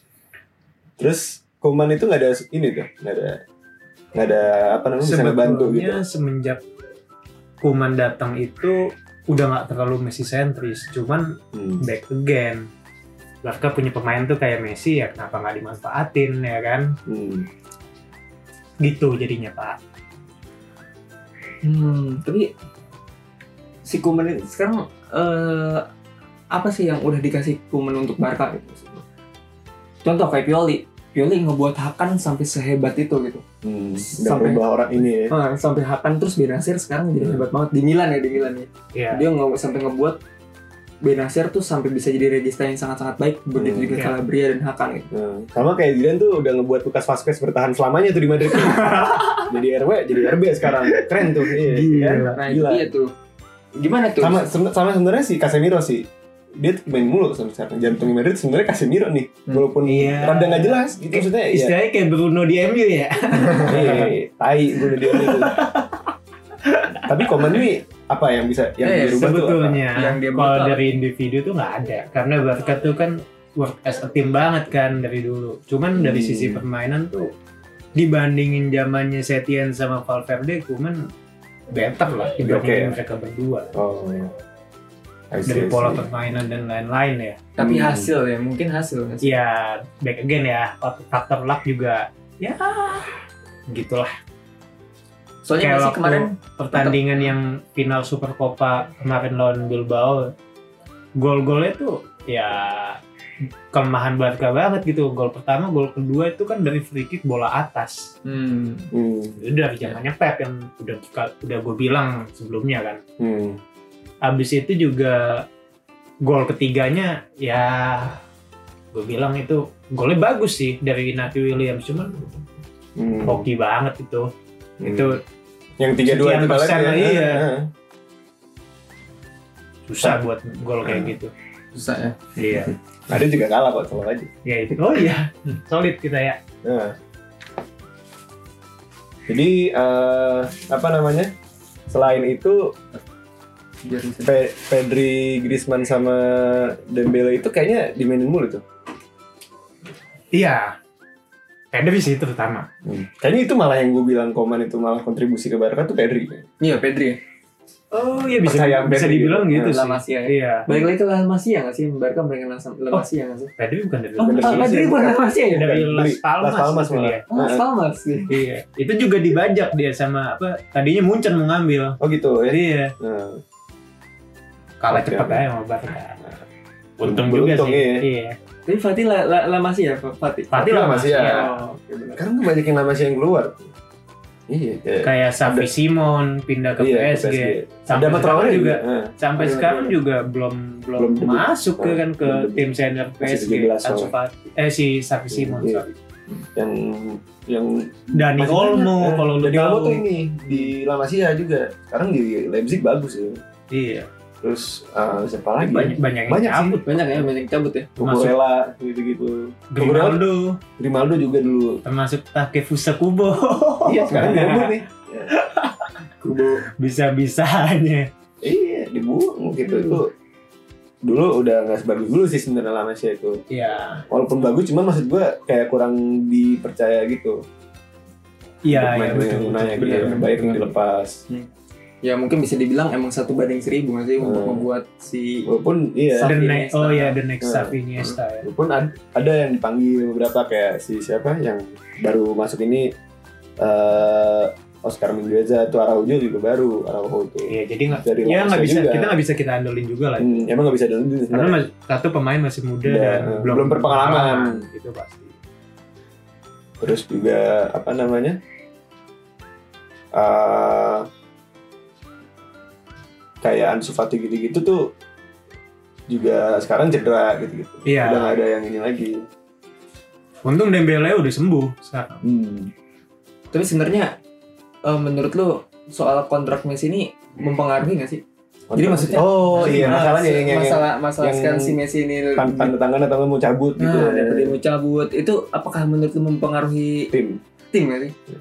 Terus Koman itu gak ada ini tuh, gak ada gak ada apa namanya bisa ngebantu gitu. Sebetulnya semenjak Kuman datang itu udah nggak terlalu Messi sentris, cuman Hmm. back again. Barca punya pemain tuh kayak Messi ya kenapa nggak dimanfaatin ya kan? Hmm. Gitu jadinya Pak. Hmm, tapi si Kuman ini sekarang eh, apa sih yang udah dikasih Kuman untuk Barca gitu? maksudnya? Contoh kayak Pioli, Pioli ngebuat Hakan sampai sehebat itu gitu, Hmm. Udah Sampai- merubah orang ini ya. Eh, sampai Hakan terus Benasir sekarang jadi hebat banget di Milan ya di Milan ya. Ya. Dia nggak sampai ngebuat Benasir tuh sampai bisa jadi regista yang sangat-sangat baik begitu Hmm, juga iya. Calabria dan Hakan gitu. Nah, sama kayak Zidane tuh udah ngebuat Lukas Vazquez bertahan selamanya tuh di Madrid. jadi RW, jadi RB sekarang. Keren tuh. Iya, kan? Nah Gila. itu dia tuh. Gimana tuh? Sama sen- sama sebenarnya si Casemiro sih. Dia tuh main mulu sampai sekarang. Jantung Madrid sebenarnya Casemiro nih. Hmm. Walaupun Iya. rada nggak jelas gitu maksudnya. Iya. Istilahnya kayak Bruno di MU ya. Iya, iya. tai gue dia itu. Tapi komen ini apa yang bisa yang Eh, dirubah tuh apa? Iya, Sebetulnya Yang dia kalau bakal- dari individu tuh nggak ada karena Barca tuh kan work as a team banget kan dari dulu. Cuman dari Hmm. sisi permainan tuh dibandingin zamannya Setien sama Valverde, cuman better lah dibandingin mereka berdua Oh. iya. I see, dari I see. pola permainan dan lain-lain ya. Tapi Hmm. hasil ya, mungkin hasil. hasil. Ya back again ya faktor- faktor luck juga ya gitulah Soalnya Kayak masih waktu- kemarin pertandingan yang final Super Copa kemarin lawan Bilbao gol-golnya tuh ya kelemahan Barca banget gitu gol pertama gol kedua itu kan dari free kick bola atas hmm, Hmm. itu dari zamannya Pep yang udah udah gue bilang sebelumnya kan Hmm. habis itu juga gol ketiganya ya gue bilang itu golnya bagus sih dari Nati Williams cuman Hmm. hoki banget itu Hmm. itu yang 32 itu sekian balap persen ya. lah, iya. Heeh. susah buat gol kayak gitu susah ya. iya Ada Nah, juga kalah kok selalu aja. ya itu oh iya solid kita ya Nah. Jadi eh, apa namanya? Selain itu Biar bisa. Pe- Pedri, Griezmann sama Dembele itu kayaknya dimainin mulu tuh. Iya. Pedri sih terutama. Kayaknya itu malah yang gue bilang Koman itu malah kontribusi ke Barca tuh Pedri. Iya Pedri. ya? Oh iya bisa Percayaan bisa Pedri dibilang gitu. gitu, La sih. Masia ya. Iya. Balik lagi ke La Masia nggak sih? Barca mereka La La Oh. Masia nggak sih? Pedri bukan dari Oh, Bener ah, sih. Madrid bukan La Masia ya? dari Pedri. Las Palmas. Las Palmas itu malah. dia. Oh, sama sih. Iya. Itu juga dibajak dia sama apa? Tadinya Munchen mau ngambil. Oh gitu ya. Iya. Nah, Kalah Oke. cepat aja sama Barca. Untung Beruntung juga sih. ya. Iya. Tapi Fatih La, La, La Masia ya, Fa- Fatih. Fatih La lah masih Masia. ya. Oh, oke, benar. Sekarang tuh banyak yang lama sih yang keluar. Iya. iya. Kayak Safi Simon pindah ke Iya, PSG. Sampai Dapat sekarang lawannya juga. juga. Nah, Sampai Iya, sekarang iya. juga belum belum, Belum debut. Oh, masuk ke kan ke Belum debut. tim senior PSG. 17 Ansu soalnya. Fati- eh si Safi Simon. oh. Iya. sorry. yang yang Dani Masih Olmo banyak. Nah, kalau lu Dani Olmo tahu. tuh ini di La Masia juga. Sekarang di Leipzig bagus ya. Iya. Terus eh, siapa lagi? banyak banyak yang Banyak sih. cabut Banyak ya, banyak yang cabut ya. Kukurela gitu-gitu. Grimaldo Grimaldo juga dulu. termasuk Takefusa Kubo Oh, Iya, sekarang direbut nih. Iya. Kubo. bisa-bisanya Iya, dibuang gitu Hmm. itu. Dulu udah nggak sebagus dulu sih sebenarnya La Masia itu. ya walaupun bagus cuman maksud gue kayak kurang dipercaya gitu Untuk iya ya main betul yang betul naik, betul, iya, betul. baik yang dilepas Ya mungkin bisa dibilang emang satu banding seribu nggak sih untuk Hmm. membuat si walaupun iya Sa- The Xavi next- Iniesta. oh ya the next Hmm. Xavi Iniesta ya walaupun ad- ada yang dipanggil beberapa kayak si siapa yang baru masuk ini eh Oscar Mingueza tuh Araujo juga baru Araujo tuh Iya, jadi nggak dari ya La nggak Masia bisa juga. kita nggak bisa kita andalin juga lah Hmm, emang nggak bisa dalam karena mas- satu pemain masih muda Iya, dan belum berpengalaman. itu pasti terus juga apa namanya eh kayak Ansu Fati gitu-gitu tuh juga sekarang cedera gitu-gitu. Iya. Udah nggak ada yang ini lagi. Untung Dembele udah sembuh sekarang. Hmm. Tapi sebenarnya eh, menurut lu soal kontrak Messi ini mempengaruhi nggak sih? Jadi maksudnya- Oh iya masalahnya yang yang, masalah masalah yang- sekarang si Messi ini yang tan- tanda tangan atau nggak mau cabut gitu. nah, daripada mau cabut itu apakah menurut lu mempengaruhi Tim tim nggak sih?